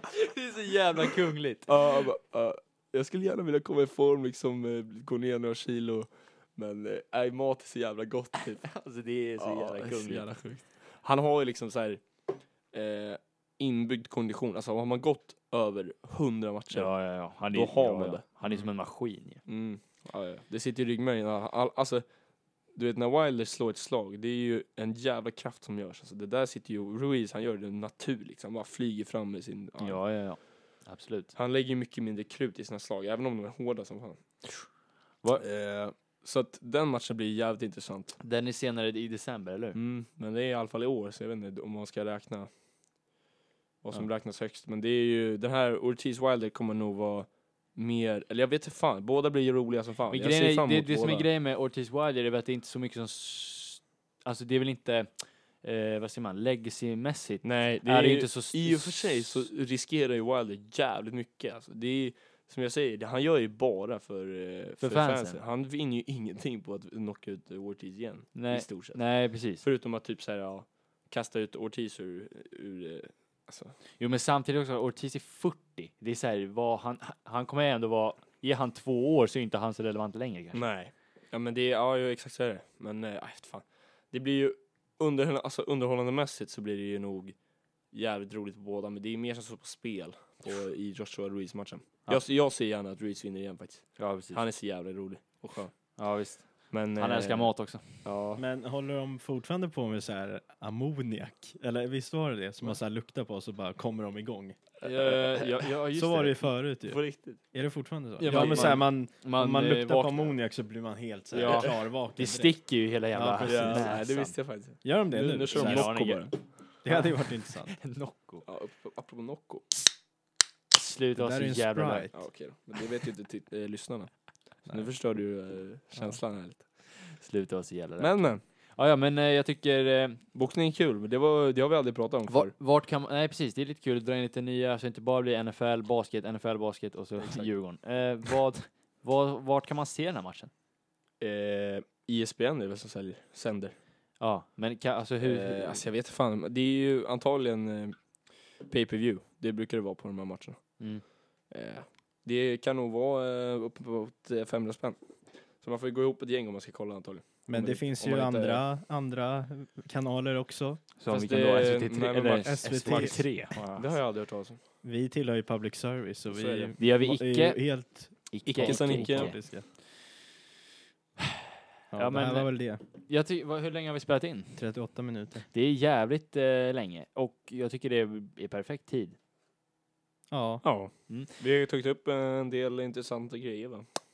Det är så jävla kungligt. Ja, jag skulle gärna vilja komma i form, liksom eh, gå ner några kilo. Men nej, mat är så jävla gott typ. Alltså det är så jävla är så kungligt. jävla sjukt. Han har ju liksom så här inbyggd kondition. Alltså har man gått över 100 matcher. Ja, ja, ja. Han är, Då har man det. Han är som en maskin ju. Mm. Det sitter i ryggmärgen. All, alltså, du vet när Wilder slår ett slag, det är ju en jävla kraft som görs. Alltså, det där sitter ju, Ruiz han gör det naturligt, han bara flyger fram med sin arm. Ja, ja, ja. Absolut. Han lägger ju mycket mindre krut i sina slag, även om de är hårda som fan. Eh, så att den matchen blir jävligt intressant. Den är senare i december, eller hur? Mm, men det är i alla fall i år, så jag vet inte om man ska räkna vad som Ja. räknas högst. Men det är ju, den här Ortiz Wilder kommer nog vara mer, eller jag vet inte fan, båda blir ju roliga som fan. Men jag ser fram det, emot det som är grejen med Ortiz Wilder är att det är inte så mycket som... Alltså det är väl inte... Eh, vad säger man? Legacy-mässigt. Nej, det är är, det inte så i och för sig så riskerar ju Wilder jävligt mycket. Alltså, det är, som jag säger, det, han gör ju bara för, eh, för, fansen. fansen. Han vinner ju ingenting på att knocka ut Ortiz igen, Nej, i stort sett. nej, precis. Förutom att typ såhär, ja, kasta ut Ortiz ur, ur eh, alltså, Jo, men samtidigt också, Ortiz är 40. Det är så här, vad han, han kommer ändå vara... Är han två år så är inte han så relevant längre kanske. nej. Ja men det är, ja ju exakt så är det. Men, eh, aj, fan. Det blir ju, under, alltså, underhållande mässigt så blir det ju nog jävligt roligt på båda, men det är mer som så på spel på, i Joshua Ruiz-matchen. Ja. Jag, jag ser gärna att Ruiz vinner igen faktiskt. Ja, precis. Han är så jävla rolig och skön. ja, visst. Men, Han eh, älskar mat också. Ja. Men håller de fortfarande på med så här ammoniak? Eller visst var det det? Som man så här luktar på och så bara kommer de igång? ja, ja, ja, just så var det ju förut ju. På riktigt. Är det fortfarande så? Ja, Ja, man- men så här, man, Man, om man eh, luktar på vaknar. ammoniak så blir man helt så här Ja. klarvaken Det sticker ju hela jävla Ja, precis. Ja, nej, det visste jag faktiskt. Gör de det Nu, nu? kör de Nocco bara. Det hade ju varit intressant. Nocco. Ja, apropå Nocco. Sluta vara Det där är så en jävla. Ja, okej då. Men det vet ju inte eh, lyssnarna. Så nu förstör du eh, känslan här lite. Sluta vara så jävla rädd. Men men, Ja, ja, men eh, jag tycker... Eh, boxning är kul, men det, var, det har vi aldrig pratat om var, förr. vart kan man... Nej, precis. Det är lite kul att dra in lite nya, så det inte bara blir NFL, basket, NFL, basket och så. Djurgården. Eh, vad, vad, vart kan man se den här matchen? Eh, ISBN är det väl som säljer, sänder. Ja, men kan, alltså hur... Eh, alltså jag vet inte fan, det är ju antagligen eh, pay-per-view. Det brukar det vara på de här matcherna. mm. Eh, det kan nog vara eh, uppemot eh, 500 spänn. Så man får ju gå ihop ett gäng om man ska kolla antagligen. Men det finns ju man inte- andra, andra kanaler också. Som Fast vilken det- då? SVT3? men Eller Max- SVT. Max 3? Det har jag aldrig hört talas om. Vi tillhör ju public service och Så är vi det. Det gör vi icke. helt Icke san icke. opartiska. Ja, Ja, det men- här var väl det. Jag ty- vad- hur länge har vi spelat in? 38 minuter. Det är jävligt eh, länge och jag tycker det är perfekt tid. Ja, Ja. Mm. Vi har ju tagit upp en del intressanta grejer va?